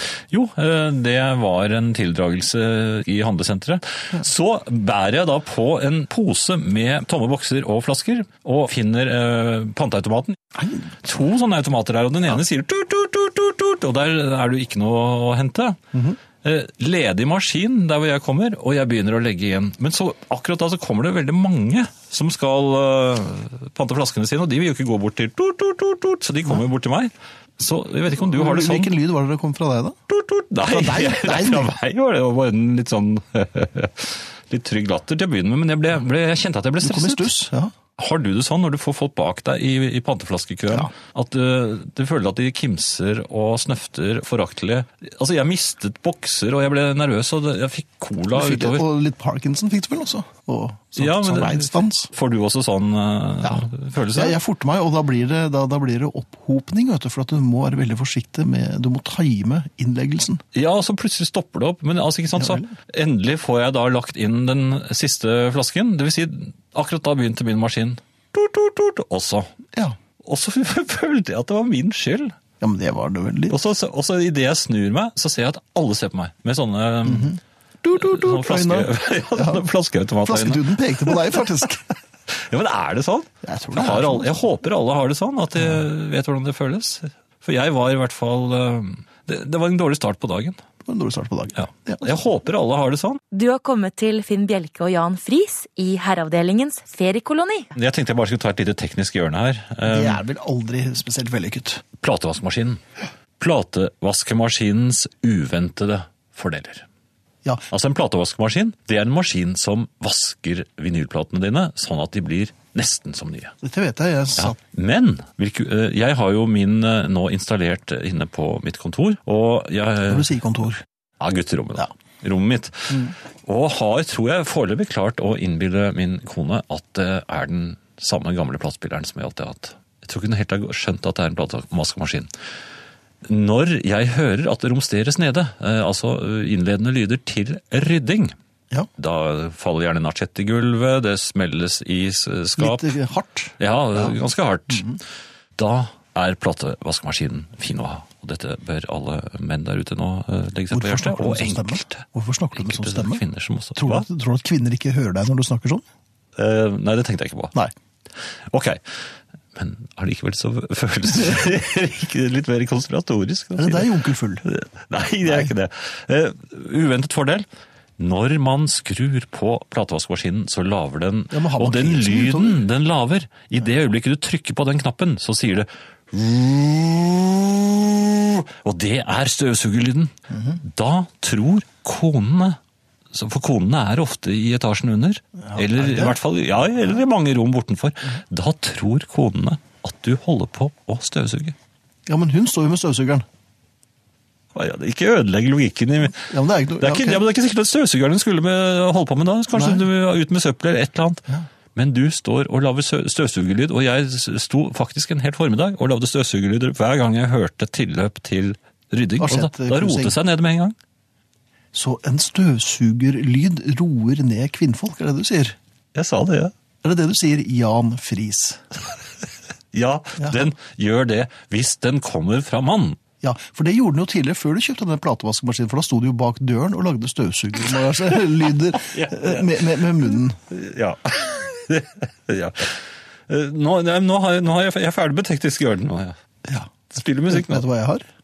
Jo, eh, det var en tildragelse i handlesenteret. Så bærer jeg da på en pose med tomme bokser og flasker, og finner eh, panteautomaten. To sånne automater der, og den ene sier tut, tut, tut, tut, tut, og der er det jo ikke noe å hente. Eh, Ledig maskin der hvor jeg kommer, og jeg begynner å legge igjen. Men så, akkurat da så kommer det veldig mange som skal eh, pante flaskene sine, og de vil jo ikke gå bort til tut, tut, tut, tut, så de kommer jo bort til meg. Så jeg vet ikke om du har det sånn. Hvilken lyd var det det kom fra deg, da? Tut, tut. Nei, Fra deg? Nei, fra meg var det jo bare en litt sånn litt trygg latter til å begynne med, men jeg, ble, ble, jeg kjente at jeg ble Du kom i stresset. stuss. Ja. Har du det sånn når du får folk bak deg i, i panteflaskekøen, Ja. at du, du føler at de kimser og snøfter foraktelig? Altså, jeg mistet bokser, og jeg ble nervøs, og det- jeg fikk cola Du fikk- utover. Og litt Parkinson fikk du vel også? Og sånn, Ja, men sånn det- reinsdans. Får du også sånn eh, Ja. følelse? Ja, jeg forter meg, og da blir det, da, da blir det opphopning, vet du, for at du må være veldig forsiktig med Du må time innleggelsen. Ja, og så plutselig stopper det opp. Men altså, ikke sant, så endelig får jeg da lagt inn den siste flasken. Det vil si, akkurat da begynte min maskin tut, tut, tut, også. Ja. Og så følte jeg at det var min skyld. ja, men det var det veldig. Og så, og så idet jeg snur meg, så ser jeg at alle ser på meg med sånne, Mhm. Du, du, du, sånne flaske, Trine. ja, sånne flaskeautomater. inne. Flasketuten pekte på deg, faktisk. Ja, men er det sånn? Jeg tror det har er sånn. alle, jeg håper alle har det sånn, at de vet hvordan det føles. For jeg var i hvert fall eh, Det, det var en dårlig start på dagen. Det var en dårlig start på dagen. Ja. Jeg håper alle har det sånn. Du har kommet til Finn Bjelke og Jan Friis i Herreavdelingens feriekoloni. Jeg tenkte jeg bare skulle ta et lite teknisk hjørne her. Det Eh, er vel aldri spesielt vellykket. Platevaskemaskinen. Platevaskmaskinens uventede fordeler. Ja, Altså En platevaskemaskin det er en maskin som vasker vinylplatene dine sånn at de blir nesten som nye. dette vet jeg. Jeg Ja. satt Men hvilke, eh, jeg har jo min eh, nå installert eh, inne på mitt kontor. Og jeg, når du sier kontor. Ja, gutterommet, da. Rommet mitt. Og har, tror jeg, foreløpig klart å innbille min kone at det er den samme gamle platespilleren som jeg alltid har hatt. Jeg tror ikke hun helt har skjønt at det er en platemaskemaskin. Når jeg hører at det romsteres nede, eh, altså eh, innledende lyder til rydding, Ja. da faller gjerne nachett i gulvet, det smelles i s- skap. Litt eh, hardt. Ja, ganske hardt. Mhm. Da er platevaskemaskinen fin å ha. Og dette bør alle menn der ute nå eh, legge seg på Hvorfor hjertet. snakker du Og med sånn stemme? enkelte, Hvorfor snakker du med sånn enkelte stemme? kvinner som også Tror Hva? du, at, tror du at kvinner ikke hører deg når du snakker sånn? Eh, Nei, det tenkte jeg ikke på. Nei. Ok. Men allikevel så føles det ikke litt mer konspiratorisk. Er det deg, onkel Full? Nei, det er ikke det. Eh, uventet fordel. Når man skrur på platevaskemaskinen, så laver den, Ja, men har man og den ikke skrudd lyden den laver, i det øyeblikket du trykker på den knappen, så sier det Og det er støvsugerlyden. Mhm. Da tror konene så- for konene er ofte i etasjen under, eller i hvert fall ja, eller i mange rom bortenfor. Mhm. Da tror konene at du holder på å støvsuge. Ja, men hun står jo med støvsugeren. Ja, det- Ikke ødelegg logikken i Ja, men det er ikke noe... det er, ikke, ok. ja, men det er ikke sikkert at støvsugeren skulle med, holde på med da. Kanskje Nei. du var ut med søppel eller et eller annet. Men du står og lager sø- støvsugerlyd, og jeg s- sto faktisk en hel formiddag og lagde støvsugerlyder hver gang jeg hørte tilløp til rydding. Hva Og da, skjedde, da rotet Knusing? det seg ned med en gang. Så en støvsugerlyd roer ned kvinnfolk, er det du sier? Jeg sa det, ja. Er det det du sier, Jan Friis? Ja, Ja. den gjør det hvis den kommer fra mannen. Ja, for det gjorde den jo tidligere før du kjøpte denne platevaskemaskinen, for da sto du jo bak døren og lagde støvsugerlyder Ja, ja. med, med, med munnen. Ja. ja. Eh, Nå, nei, nå, har, jeg- nå har jeg, jeg er ferdig med teknisk hjørne nå. Ja. Ja. Spiller musikk Vet du nå. hva jeg har?